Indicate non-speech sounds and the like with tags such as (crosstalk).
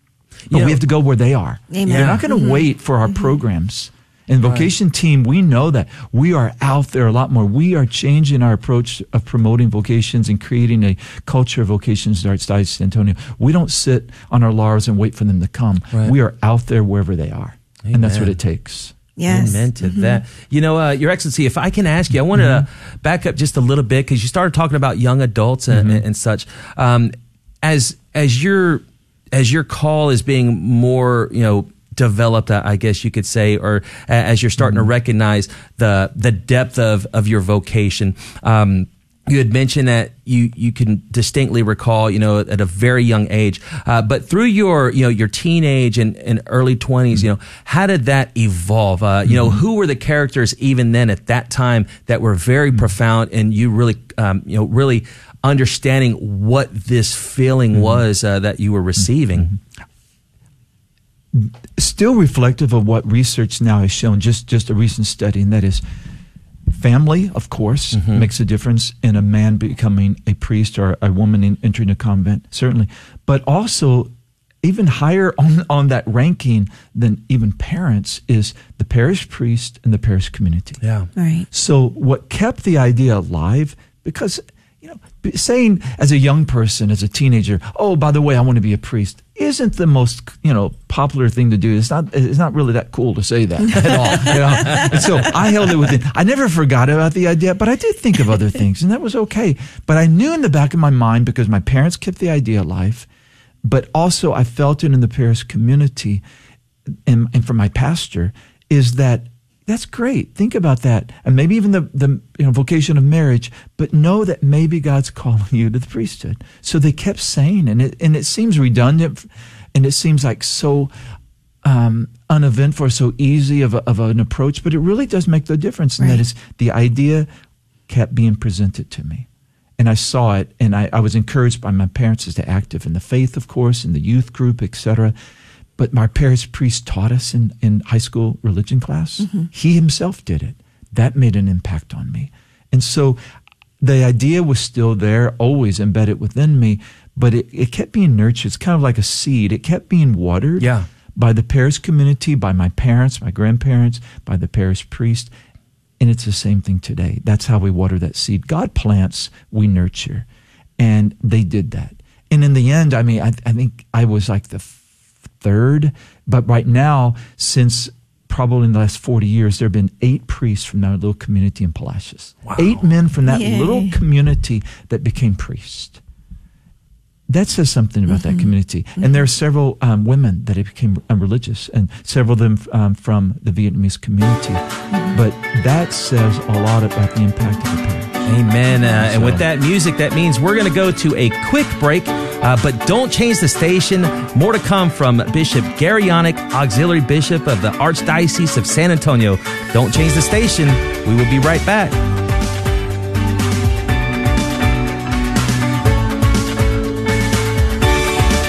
But you know, we have to go where they are. Amen. They're not going to mm-hmm. wait for our mm-hmm. programs in vocation right. team, we know that we are out there a lot more. We are changing our approach of promoting vocations and creating a culture of vocations in Archdiocese San Antonio. We don't sit on our laurels and wait for them to come. Right. We are out there wherever they are. Amen. And that's what it takes. Yes. Amen to that. You know, uh, Your Excellency, if I can ask you, I want to back up just a little bit because you started talking about young adults and, and such. Um, as as your as your call is being more, you know, developed, I guess you could say, or as you're starting to recognize the the depth of of your vocation. Um, you had mentioned that you you can distinctly recall, you know, at a very young age, uh, but through your you know your teenage and, and early 20s you know, how did that evolve? Uh, you know, who were the characters even then at that time that were very profound, and you really um, you know really understanding what this feeling was uh, that you were receiving. Still reflective of what research now has shown, just, just a recent study, and that is family, of course, mm-hmm. makes a difference in a man becoming a priest or a woman in, entering a convent, certainly. But also, even higher (laughs) on, on that ranking than even parents is the parish priest and the parish community. Yeah. Right. So what kept the idea alive? Because you know, saying as a young person, as a teenager, oh, by the way, I want to be a priest, isn't the most you know popular thing to do. It's not. It's not really that cool to say that at all. You know? So I held it within. I never forgot about the idea, but I did think of other things, and that was okay. But I knew in the back of my mind because my parents kept the idea alive, but also I felt it in the parish community, and, and from my pastor is that that's great. Think about that. And maybe even the, the you know, vocation of marriage, but know that maybe God's calling you to the priesthood. So they kept saying, and it, and it seems redundant and it seems like so um, uneventful, so easy of, a, of an approach, but it really does make the difference. And Right. that is the idea kept being presented to me. And I saw it, and I, I was encouraged by my parents as to active in the faith, of course, in the youth group, etc. But my parish priest taught us in, in high school religion class. Mm-hmm. He himself did it. That made an impact on me. And so the idea was still there, always embedded within me, but it, it kept being nurtured. It's kind of like a seed. It kept being watered Yeah. by the parish community, by my parents, my grandparents, by the parish priest. And it's the same thing today. That's how we water that seed. God plants, we nurture. And they did that. And in the end, I mean, I, I think I was like the third. But right now, since probably in the last 40 years, there have been eight priests from that little community in Palacios. Eight men from that Yay. little community that became priests that says something about that community. And there are several um, women that became um, religious, and several of them um, from the Vietnamese community. But that says a lot about the impact of the parish. Amen. Uh, and with that music, that means we're going to go to a quick break, uh, but don't change the station. More to come from Bishop Gary Janak, Auxiliary Bishop of the Archdiocese of San Antonio. Don't change the station. We will be right back.